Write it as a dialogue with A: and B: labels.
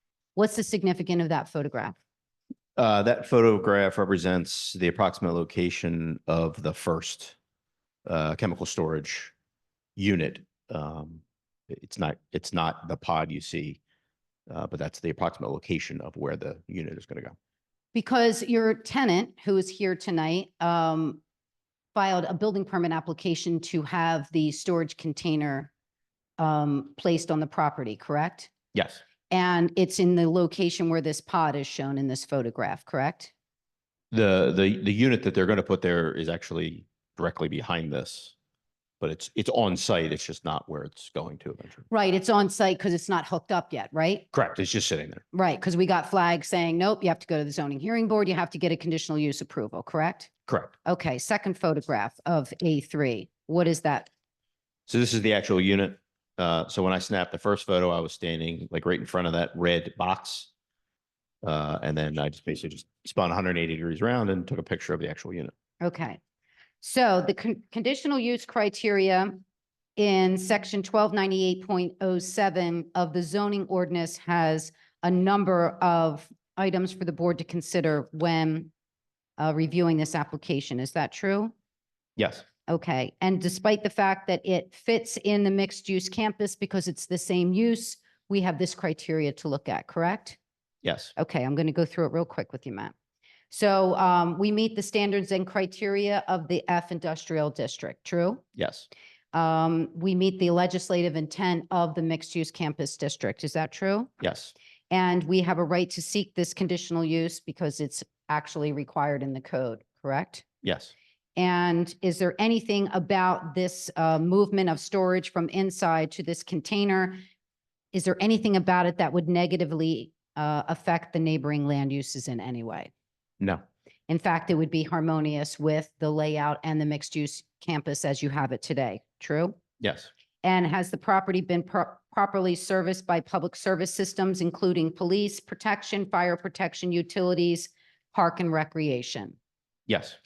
A: What's the significance of that photograph?
B: Uh, that photograph represents the approximate location of the first uh, chemical storage unit. Um, i- It's not, it's not the pod you see, uh, but that's the approximate location of where the unit is going to go.
A: Because your tenant, who is here tonight, um, filed a building permit application to have the storage container um, placed on the property, correct?
B: Yes,
A: And it's in the location where this pod is shown in this photograph, correct?
B: the, the, the unit that they're going to put there is actually directly behind this. But it's, it's on site. It's just not where it's going to eventually.
A: Right, it's on site because it's not hooked up yet, right?
B: Correct. It's just sitting there.
A: Right, because we got flags saying, nope, you have to go to the zoning hearing board, you have to get a conditional use approval, correct?
B: Correct.
A: Okay, second photograph of A three, what is that?
B: So this is the actual unit. Uh, so when I snapped the first photo, I was standing like right in front of that red box. Uh, and then I just basically just spun hundred and eighty degrees around and took a picture of the actual unit.
A: Okay. So the con- conditional use criteria in section twelve ninety-eight point oh seven of the zoning ordinance has a number of items for the board to consider when uh, reviewing this application. Is that true?
B: Yes,
A: Okay, and despite the fact that it fits in the mixed-use campus because it's the same use, we have this criteria to look at, correct?
B: yes,
A: Okay, I'm going to go through it real quick with you, Matt. So um, we meet the standards and criteria of the F industrial district, true?
B: yes,
A: Um, We meet the legislative intent of the mixed-use campus district, is that true?
B: yes,
A: And we have a right to seek this conditional use because it's actually required in the code, correct?
B: yes,
A: And is there anything about this uh, movement of storage from inside to this container? Is there anything about it that would negatively uh, affect the neighboring land uses in any way?
B: no,
A: In fact, it would be harmonious with the layout and the mixed-use campus as you have it today, true?
B: yes,
A: And has the property been pro- properly serviced by public service systems, including police protection, fire protection, utilities, park and recreation?
B: yes,